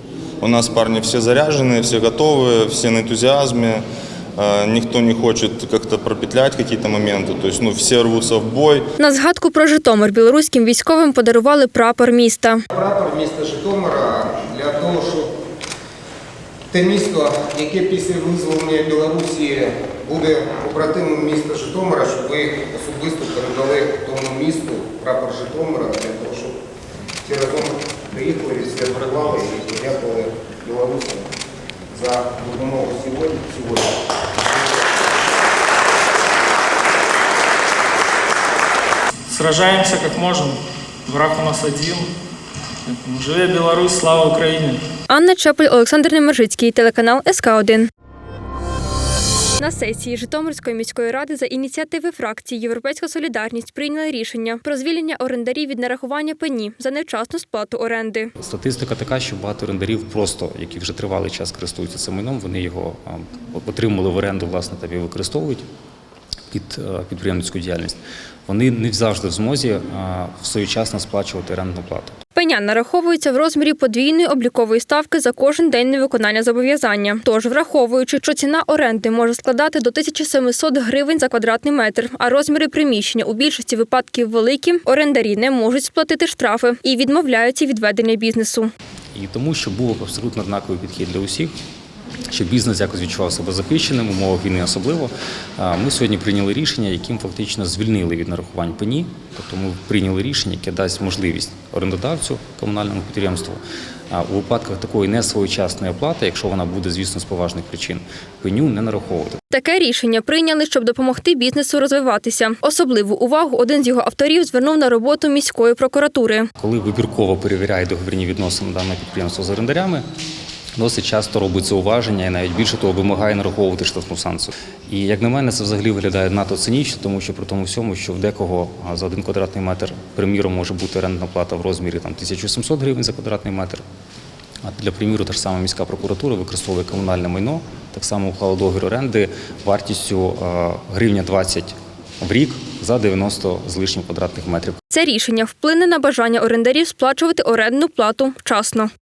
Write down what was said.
У нас парні всі заряжені, всі готові, всі на ентузіазмі. Никто не хочет как-то пропетлять какие-то моменты. То есть, ну, все рвутся в бой. На згадку про Житомир білоруським військовим подарували прапор міста. Прапор міста Житомира для того, щоб те місто, яке після визволення Білорусі буде побратимом міста Житомира, щоб ви особисто передали тому місту прапор Житомира для того, щоб всі разом приїхали, святкували і подякували білорусам за допомогу сьогодні. сьогодні. Сражаемся как можем, враг у нас один. Живе Беларусь, слава Україні! Анна Чапель, Олександр Немержицький, телеканал СК 1 На сесії Житомирської міської ради за ініціативи фракції Європейська солідарність прийняли рішення про звільнення орендарів від нарахування пені за невчасну сплату оренди. Статистика така, що багато орендарів просто, які вже тривалий час користуються цим майном, вони його отримали в оренду, власне, там і використовують під е, підприємницьку діяльність. Вони не завжди в змозі своєчасно сплачувати орендну плату. Надбання нараховується в розмірі подвійної облікової ставки за кожен день невиконання зобов'язання. Тож, враховуючи, що ціна оренди може складати до 1700 гривень за квадратний метр, а розміри приміщення у більшості випадків великі, орендарі не можуть сплатити штрафи і відмовляються від ведення бізнесу. І тому, що був абсолютно однаковий підхід для усіх, щоб бізнес якось відчував себе захищеним, умовах війни особливо. Ми сьогодні прийняли рішення, яким фактично звільнили від нарахувань пені. Тобто ми прийняли рішення, яке дасть можливість орендодавцю комунальному підприємству у випадках такої несвоєчасної оплати, якщо вона буде, звісно, з поважних причин, пеню не нараховувати. Таке рішення прийняли, щоб допомогти бізнесу розвиватися. Особливу увагу один з його авторів звернув на роботу міської прокуратури. Коли вибірково перевіряє договірні відносини даного підприємства з орендарями, досить часто робить зауваження і навіть більше того вимагає нараховувати штрафну санкцію. І як на мене, це взагалі виглядає надто цинічно, тому що при тому всьому, що в декого за один квадратний метр, приміром, може бути орендна плата в розмірі там 1700 гривень за квадратний метр. А для приміру, та ж сама міська прокуратура використовує комунальне майно, так само уклала договір оренди вартістю гривня 20 в рік за 90 з лишнім квадратних метрів. Це рішення вплине на бажання орендарів сплачувати орендну плату вчасно.